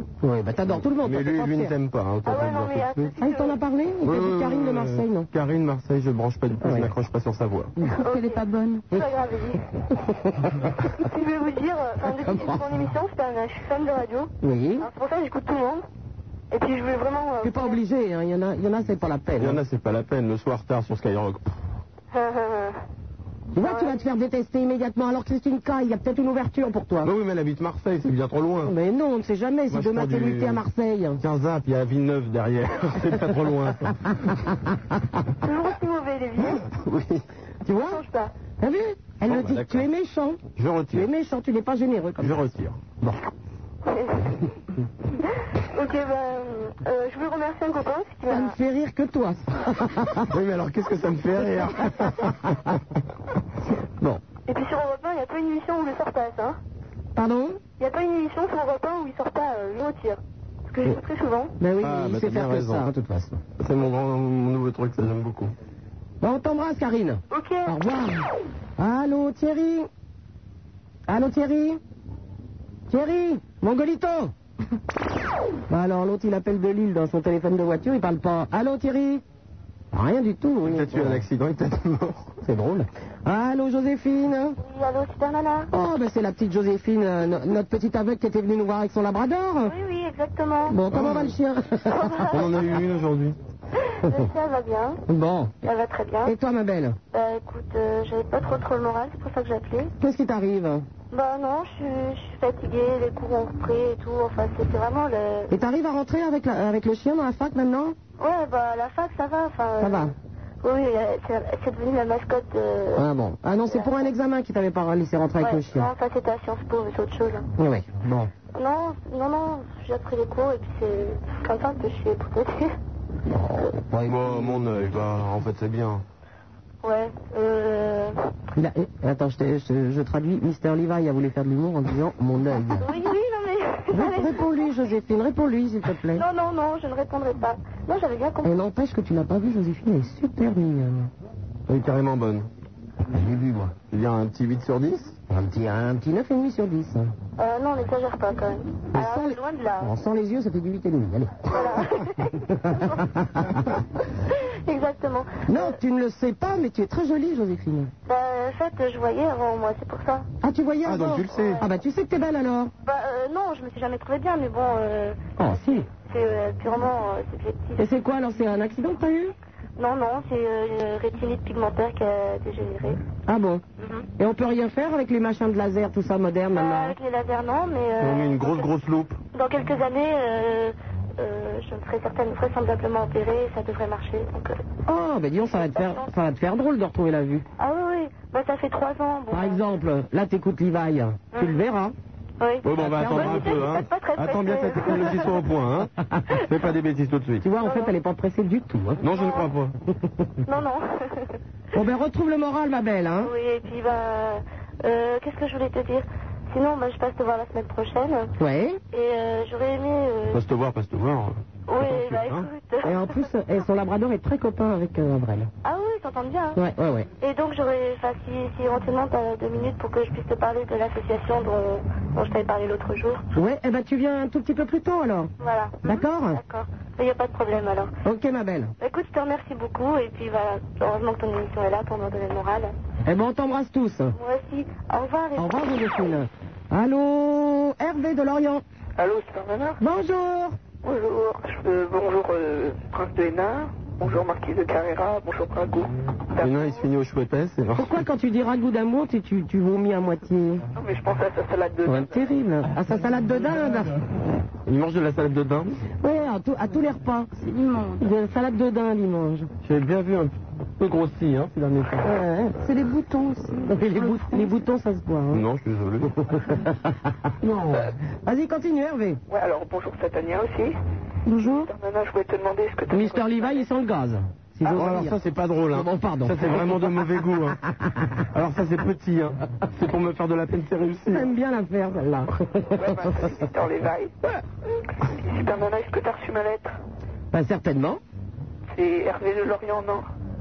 Oui, bah t'adores tout le monde. toi, Mais t'es lui, pas lui ne fier. t'aime pas. hein, Ah t'as ouais, pas non, de mais voir à tout de ce euh, suite. Ah, il t'en a parlé Il t'a Ouais, dit ouais, Karine de ouais, Marseille, non Karine Marseille, je branche pas du tout, Ouais. je n'accroche pas sur sa voix. Il trouve qu'elle est pas bonne. C'est pas grave, Elie. Puis je vais vous dire, euh, enfin, depuis que j'ai mon émission, je suis un- je suis fan de radio. Oui. Alors, c'est pour ça que j'écoute tout le monde. Et puis je voulais vraiment. euh, Tu n'es pas obligé, hein, il y en a, il y en a, c'est pas la peine. Il y en hein. a, c'est pas la peine, le soir tard sur Skyrock. Tu vois, tu vas te faire détester immédiatement. Alors Christine K, il y a peut-être une ouverture pour toi. Bah oui, mais elle habite Marseille, c'est bien trop loin. Mais non, on ne sait jamais si Moi, je demain prends t'es du- muté à Marseille. Tiens, zap, il y a Villeneuve derrière, c'est pas trop loin. ça. toujours aussi mauvais, les vieux. Oui. Tu Ça vois change pas. T'as vu Elle Bon, le bah, dit, d'accord. tu es méchant. Je Tu es retire. méchant, tu n'es pas généreux comme Je ça. retire. ok, ben, euh, je voulais remercier un copain parce qu'il Ça me m'a. fait rire que toi. Ah Oui, mais alors qu'est-ce que ça me fait rire bon, Et puis sur Europe 1, il n'y a pas une émission où le sort passe, hein. pardon Il n'y a pas une émission sur Europe 1 où il sort pas, euh, je retire. Parce que j'écoute très souvent. Ben oui, Ah, il bah, sait t'as faire bien que raison. ça, hein, de toute façon. C'est mon, grand- mon nouveau truc, ça j'aime beaucoup. Bon, on t'embrasse, Karine. Ok. Au revoir. Allô, Thierry Allô, Thierry Thierry Mongolito Bah Alors, l'autre, il appelle de Lille dans son téléphone de voiture, il parle pas. Allô, Thierry Rien du tout. oui. Peut-être eu un accident et peut-être mort. C'est drôle. Allô, Joséphine Oui, allô, super nana. Oh, ben c'est la petite Joséphine, euh, no- notre petite aveugle qui était venue nous voir avec son labrador. Oui, oui, exactement. Bon, comment va le chien On en a eu une aujourd'hui. Le ça va bien, Bon. ça va très bien. Et toi, ma belle Bah écoute, euh, j'avais pas trop trop le moral, c'est pour ça que j'appelais. Qu'est-ce qui t'arrive Bah non, je suis- je suis fatiguée, les cours ont repris et tout, enfin c'était vraiment le... Et t'arrives à rentrer avec, la- avec le chien dans la fac maintenant Ouais, bah à la fac ça va, enfin... euh, Ça va Oui, euh, c'est c'est devenu la mascotte de... Ah bon. Ah non, c'est pour un examen qui t'avait pas laissé rentrer avec Ouais, le chien. Non, ça c'était à Sciences Po, mais c'est autre chose. hein. Oui, oui. Bon. Non, non, non, j'ai appris les cours et puis c'est comme ça que je suis protégée. Bon, mon œil, bah en fait c'est bien. Ouais, euh... Il a- eh, attends, je, t'ai- je- je traduis. Mr. Levi a voulu faire de l'humour en disant mon œil. Oui, oui, non Ré- mais... Réponds-lui, Joséphine, réponds-lui, s'il te plaît. non, non, non, je ne répondrai pas. Non, j'avais bien compris. Et n'empêche que tu l'as pas vu, Joséphine, elle est super mignonne. Elle est carrément bonne. J'ai vu, moi. Il y a un petit 8 sur 10 Un petit, un petit 9,5 sur 10. hein. Euh, non, n'exagère pas quand même. Mais Ah, sans les- loin de là. On sent les yeux, ça fait du 8,5. Allez. Exactement. Non, tu ne le sais pas, mais tu es très jolie, Joséphine. Bah, en fait, je voyais avant, moi, c'est pour ça. Ah, tu voyais Ah, avant donc tu le sais. Ah, bah tu sais que t'es belle alors. Bah, euh, non, je me suis jamais trouvée bien, mais bon, euh, Ah, Oh, si. c'est euh, purement euh, subjectif. Et c'est quoi alors C'est un accident que t'as eu Non, non, c'est euh, une rétinite pigmentaire qui a dégénéré. Ah bon Et on peut rien faire avec les machins de laser, tout ça moderne Bah, maintenant avec les lasers, non, mais euh, On met une grosse grosse loupe. dans quelques années, euh, euh, je me serais certaine, vraisemblablement opérée, et ça devrait marcher. Donc, euh, Oh, ben disons, ça va, te faire, ça va te faire drôle de retrouver la vue. Ah oui, oui, bah, ça fait trois ans. Bon, Par exemple, là, t'écoutes Levi, tu le verras. Oui. Bon, bah, on va Alors, attendre bonne un idée, peu, c'est hein. peut-être pas très Attends bien que la pressé. technologie soit au point, hein. Fais pas des bêtises tout de suite. Tu vois, en fait, elle n'est pas pressée du tout. hein. Non, je ne crois pas. Non, non. Bon, ben retrouve le moral, ma belle. Hein. Oui, et puis bah, euh, qu'est-ce que je voulais te dire Sinon, bah, je passe te voir la semaine prochaine Ouais. et euh, j'aurais aimé. euh, Passe te voir, passe te voir. Oui, bah hein. écoute. Et en plus, euh, et son labrador est très copain avec euh, Avrel. Ah oui, ils s'entendent bien. hein. Ouais, ouais, ouais. Et donc, j'aurais. Enfin, si, si éventuellement, t'as deux minutes pour que je puisse te parler de l'association dont, dont je t'avais parlé l'autre jour. Ouais, eh ben tu viens un tout petit peu plus tôt alors. Voilà. D'accord. Mhm, D'accord. Il n'y a pas de problème alors. Ok, ma belle. Bah, Écoute, je te remercie beaucoup et puis voilà. Heureusement que ton émission est là pour me donner le moral. Eh ben, on t'embrasse tous. Moi aussi. Au revoir. et- Au revoir, Joséphine. Allô, Hervé de Lorient. Allô, Superman Bonjour. Bonjour. Euh, bonjour, euh, Prince de Hénin. Bonjour, Marquis de Carrera. Bonjour, Drago. Et non, il se finit aux chouettes, c'est vrai. Pourquoi quand tu dis ragoût d'amour, tu, tu, tu vomis à moitié Non, mais je pensais à sa salade de. C'est terrible. À sa salade de dinde. Il mange de la salade de dinde. Oui, à, tout- à tous les repas. C'est immonde. De la salade de dinde, il mange. J'ai bien vu un peu grossi, hein, ces derniers temps. C'est des boutons aussi. Et les, bout- les boutons, ça se boit. hein. Non, je suis désolé. Non. Vas-y, continue, Hervé. Ouais, alors bonjour, Satania aussi. Bonjour. Superman, je voulais te demander ce que tu. Mister Levi, il sent le gaz. Si j'ose Oh, alors dire. ça, c'est pas drôle, hein. Ah bon, pardon. Ça, c'est vraiment de mauvais goût, hein. Alors ça, c'est petit, hein. C'est pour me faire de la peine, c'est réussi. J'aime bien la faire, celle-là. Ouais, bah, salut, Victor Levi. Superman, est-ce que t'as reçu ma lettre Bah, certainement. C'est Hervé de Lorient, non